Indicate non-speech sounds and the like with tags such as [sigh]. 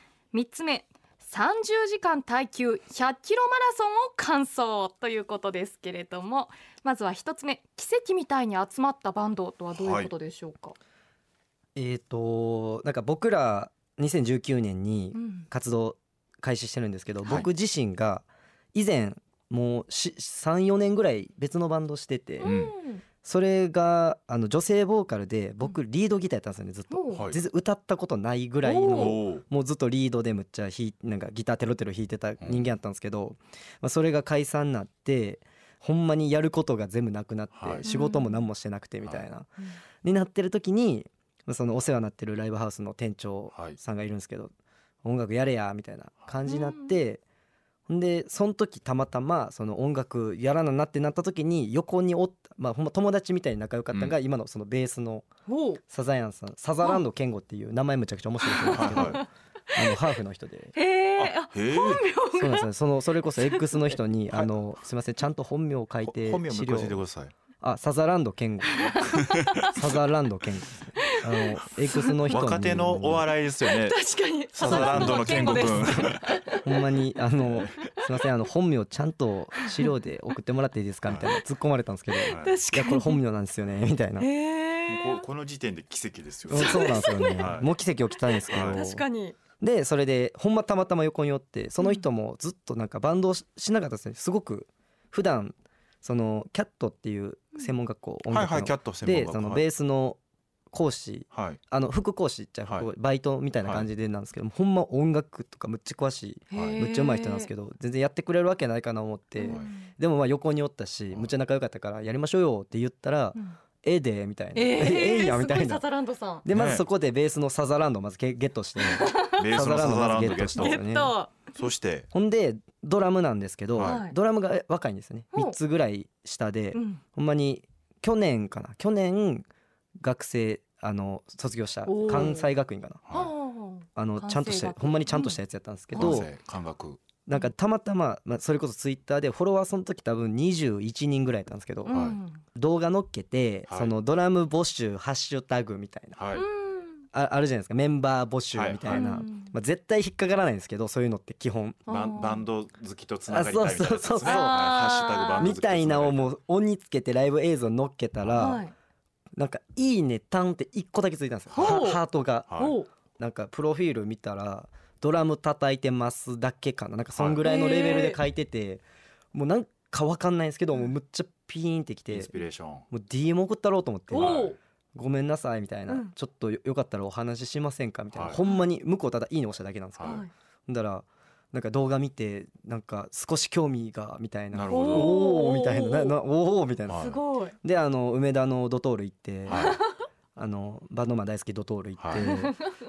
3つ目30時間耐久100キロマラソンを完走ということですけれどもまずは一つ目奇跡みたいに集まったバンドとはどういうことでしょうか、えっとなんか僕ら2019年にうん活動開始してるんですけど、はい僕自身が以前もう34年ぐらい別のバンドしてて、んそれがあの女性ボーカルで僕リードギターやったんですよねずっと、おうはい全然歌ったことないぐらいおのーもうずっとリードでむっちゃ弾いなんかギターテロテロ弾いてた人間やったんですけど、まあ、それが解散になってほんまにやることが全部なくなって、はい仕事も何もしてなくてみたいな、うんになってる時にまあそのお世話になってるライブハウスの店長はいさんがいるんですけど、音楽やれやみたいな感じになって、ほんでその時たまたまその音楽やらななってなった時に横におった、まあ、ほんま友達みたいに仲良かったのが今のそのベースのおうサザヤンさんサザランド健吾っていう名前むちゃくちゃ面白い人なんですけどはいはあのハーフの [laughs] 人で。へえああへえそうなんですよそのそれこそ X の人に「はいあのすみませんちゃんと本名を書いて本名も資教料えてくださいあサザランド [laughs] 健吾サザランド健吾ですねあの X の人に若手のお笑いですよ [laughs] ね確かにサザランドの健吾君サザランドの健吾ですほんまにあのすいませんあの本名ちゃんと資料で送ってもらっていいですかみたいな突っ込まれたんですけど「[laughs] いはいや確かこにれ本名なんですよね」みたいな、へもえうここの時点で奇跡ですようんそうなんですよね、はいもう奇跡起きたんですけど、はい確かにでそれでほんまたまたま横におってその人もずっとなんかバンドをししなかったですねすごく普段そのキャットっていう専門学校音はい楽の、はいキャット専門で学そのはいベースの講師はいあの副講師じゃはい副バイトみたいな感じでなんですけど、ほんま音楽とかむっちゃ詳しはいいむっちゃ上手い人なんですけどど全然やってくれるわけないかな思って、はいでもまあ横におったしいむっちゃ仲良かったからやりましょうよって言ったら「ええで」みたいな「ええええんや」みたすごいサな。ザランドさんでまねずそこでベースのサザランドをまずゲゲットしてベースのサザランドゲッゲそうトですッねトそしてほんでドラムなんですけど、はいドラムが若いんですよねほう3つぐらい下で、うんほんまに去年かな去年学生あの卒業したおー関西学院かなあはあの関西ちゃんとした学院ほんまにちゃんとしたやつやったんですいけ男ど性感覚なんかたまたま、まあ、それこそツイッターでフォロワーその時多分21人ぐらいやったんですけど、ーうはいん動画載っけて、はいそのドラム募集ハッシュタグみたいなはいうんああるじゃないですかメンバー募集はいみたいうな、んまあ、絶対引っかからないんですけどそういうのって基本バンバンド好きとつながりたいみたいなやつですねあそうそうそうそうはいハッシュタグバンド好みきとつがたりいなをもうオンにつけてライブ映像載っけたら、はいなんか「いいね」タンって1個だけついたんですよほうはハートが。はいおうなんかプロフィール見たらドラム叩いてますだけかななんかそんぐらいのレベルで書いてて、もうなんかわかんないんですけどもうむっちゃピーンってきイてンスピレーションもう DM 送ったろうと思っておはいーごめんなさいみたいな、うんちょっとよよかったらお話ししませんかみたいな、はいほんまに向こうただいいね押しただけなんですけど、はいはいほんだらなんか動画見てなんか少し興味がみたいななるほどおおみたいおーなななおおみたいな、はいすごいであの梅田のドトール行って、はい [laughs] あのバンドマン大好きドトール行って、は